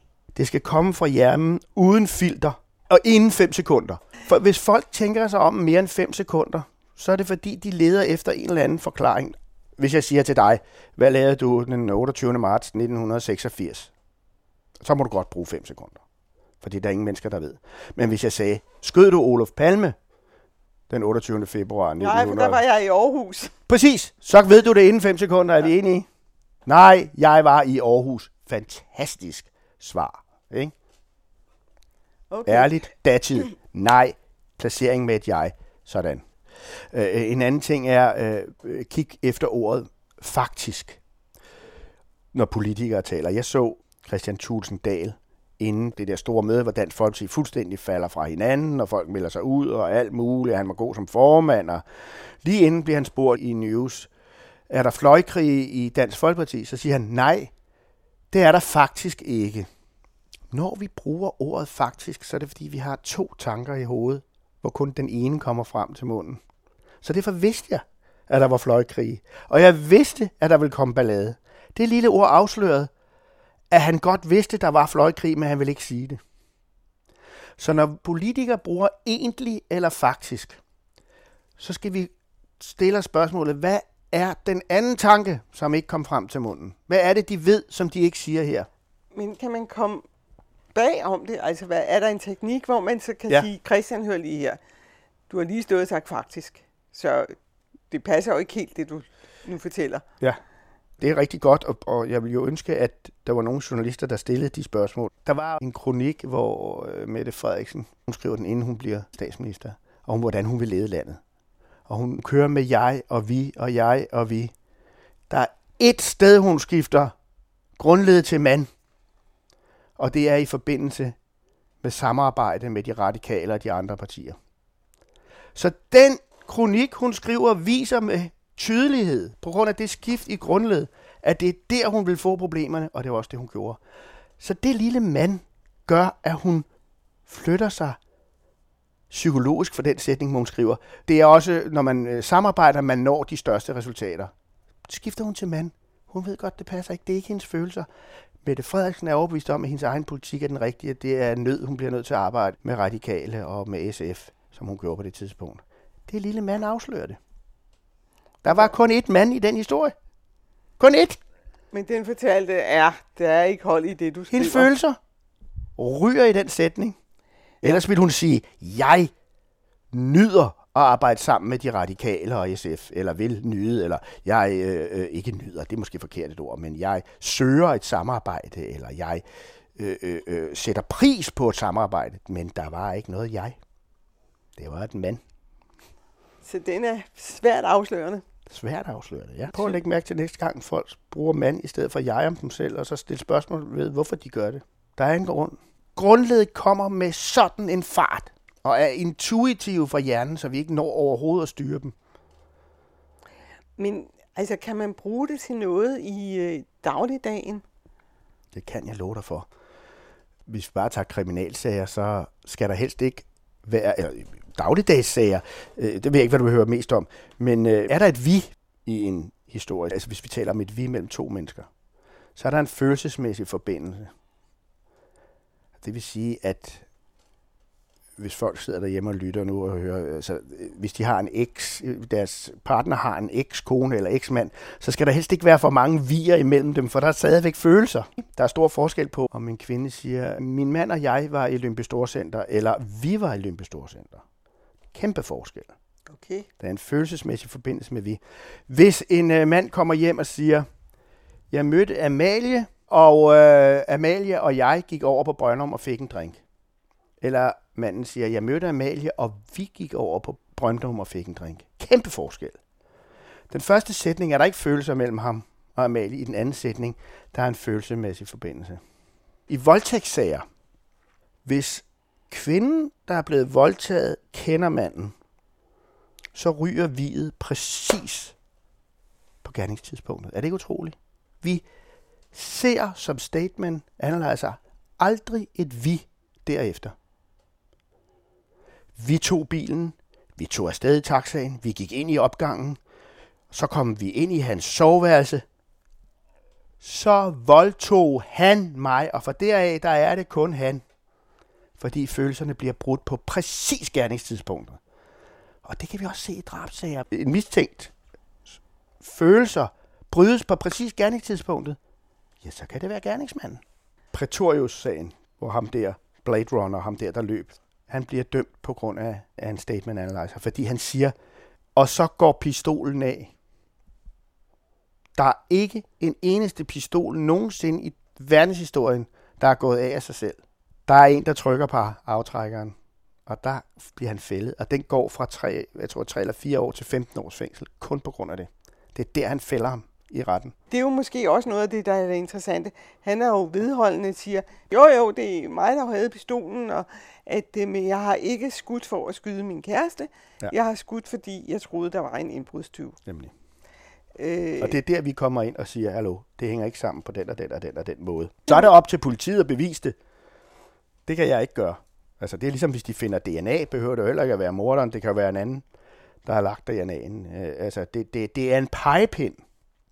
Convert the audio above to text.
Det skal komme fra hjernen uden filter og inden 5 sekunder. For hvis folk tænker sig om mere end 5 sekunder, så er det fordi, de leder efter en eller anden forklaring. Hvis jeg siger til dig, hvad lavede du den 28. marts 1986? Så må du godt bruge 5 sekunder. For det er der ingen mennesker, der ved. Men hvis jeg sagde, skød du Olof Palme den 28. februar 1900? Nej, for der var jeg i Aarhus. Præcis. Så ved du det inden 5 sekunder. Er ja. vi enige? Nej, jeg var i Aarhus. Fantastisk svar. Ikke? Okay. Ærligt, datid, nej, placering med et jeg, sådan. Øh, en anden ting er, øh, kig efter ordet faktisk, når politikere taler. Jeg så Christian Thulsen Dahl inden det der store møde, hvor Dansk Folkeparti fuldstændig falder fra hinanden, og folk melder sig ud og alt muligt. Han var god som formand, og lige inden bliver han spurgt i News, er der fløjkrig i Dansk Folkeparti? Så siger han, nej, det er der faktisk ikke. Når vi bruger ordet faktisk, så er det fordi, vi har to tanker i hovedet, hvor kun den ene kommer frem til munden. Så derfor vidste jeg, at der var fløjkrig. Og jeg vidste, at der ville komme ballade. Det lille ord afslørede, at han godt vidste, at der var fløjkrig, men han ville ikke sige det. Så når politikere bruger egentlig eller faktisk, så skal vi stille spørgsmålet, hvad er den anden tanke, som ikke kom frem til munden? Hvad er det, de ved, som de ikke siger her? Men kan man komme bag om det? Altså, hvad, er der en teknik, hvor man så kan ja. sige, Christian, hør lige her, du har lige stået og sagt faktisk, så det passer jo ikke helt, det du nu fortæller. Ja, det er rigtig godt, og, og jeg vil jo ønske, at der var nogle journalister, der stillede de spørgsmål. Der var en kronik, hvor øh, Mette Frederiksen, hun skriver den, inden hun bliver statsminister, om hvordan hun vil lede landet. Og hun kører med jeg og vi og jeg og vi. Der er et sted, hun skifter grundled til mand – og det er i forbindelse med samarbejde med de radikale og de andre partier. Så den kronik, hun skriver, viser med tydelighed, på grund af det skift i grundled, at det er der, hun vil få problemerne, og det var også det, hun gjorde. Så det lille mand gør, at hun flytter sig psykologisk for den sætning, hun skriver. Det er også, når man øh, samarbejder, man når de største resultater. Skifter hun til mand. Hun ved godt, det passer ikke. Det er ikke hendes følelser. Mette Frederiksen er overbevist om, at hendes egen politik er den rigtige. Det er nød, hun bliver nødt til at arbejde med radikale og med SF, som hun gjorde på det tidspunkt. Det lille mand afslører det. Der var kun ét mand i den historie. Kun ét. Men den fortalte er, der er ikke hold i det, du skriver. Hendes følelser ryger i den sætning. Ellers vil hun sige, jeg nyder at arbejde sammen med de radikale og SF, eller vil nyde, eller jeg øh, øh, ikke nyder, det er måske forkert et ord, men jeg søger et samarbejde, eller jeg øh, øh, øh, sætter pris på et samarbejde, men der var ikke noget jeg. Det var et mand. Så den er svært afslørende. Svært afslørende, ja. Prøv at lægge mærke til næste gang, folk bruger mand i stedet for jeg om dem selv, og så stille spørgsmål ved, hvorfor de gør det. Der er en grund. Grundledet kommer med sådan en fart, og er intuitive for hjernen, så vi ikke når overhovedet at styre dem. Men altså, kan man bruge det til noget i øh, dagligdagen? Det kan jeg love dig for. Hvis vi bare tager kriminalsager, så skal der helst ikke være eller, dagligdagssager. Øh, det ved jeg ikke, hvad du behøver mest om. Men øh, er der et vi i en historie, altså hvis vi taler om et vi mellem to mennesker, så er der en følelsesmæssig forbindelse. Det vil sige, at hvis folk sidder derhjemme og lytter nu og hører, altså, hvis de har en eks, deres partner har en eks-kone eller eks-mand, så skal der helst ikke være for mange vier imellem dem, for der er stadigvæk følelser. Der er stor forskel på, om en kvinde siger, min mand og jeg var i Olympisk Storcenter, eller vi var i Olympisk Storcenter. Kæmpe forskel. Okay. Der er en følelsesmæssig forbindelse med vi. Hvis en øh, mand kommer hjem og siger, jeg mødte Amalie, og øh, Amalie og jeg gik over på Brøndum og fik en drink. Eller manden siger, jeg mødte Amalie, og vi gik over på Brøndum og fik en drink. Kæmpe forskel. Den første sætning er der ikke følelser mellem ham og Amalie. I den anden sætning, der er en følelsesmæssig forbindelse. I voldtægtssager, hvis kvinden, der er blevet voldtaget, kender manden, så ryger videt præcis på gerningstidspunktet. Er det ikke utroligt? Vi ser som statement analyser aldrig et vi derefter. Vi tog bilen, vi tog afsted i taxaen, vi gik ind i opgangen, så kom vi ind i hans soveværelse. Så voldtog han mig, og for deraf, der er det kun han. Fordi følelserne bliver brudt på præcis gerningstidspunktet. Og det kan vi også se i drabsager. En mistænkt følelser brydes på præcis gerningstidspunktet. Ja, så kan det være gerningsmanden. Pretorius-sagen, hvor ham der, Blade Runner, ham der, der løb, han bliver dømt på grund af, af en statement analyzer, fordi han siger, og så går pistolen af. Der er ikke en eneste pistol nogensinde i verdenshistorien, der er gået af af sig selv. Der er en, der trykker på aftrækkeren, og der bliver han fældet, og den går fra 3, jeg tror, 3 eller 4 år til 15 års fængsel, kun på grund af det. Det er der, han fælder ham i retten. Det er jo måske også noget af det, der er det interessante. Han er jo vedholdende siger, jo jo, det er mig, der havde pistolen, og at øh, men jeg har ikke skudt for at skyde min kæreste. Ja. Jeg har skudt, fordi jeg troede, der var en indbrudstyv. Nemlig. Øh, og det er der, vi kommer ind og siger, hallo, det hænger ikke sammen på den og den og den og den måde. Så er det op til politiet at bevise det. Det kan jeg ikke gøre. Altså, det er ligesom, hvis de finder DNA, behøver det jo heller ikke at være morderen. Det kan jo være en anden, der har lagt DNA'en. Øh, altså, det, det, det er en pegepind.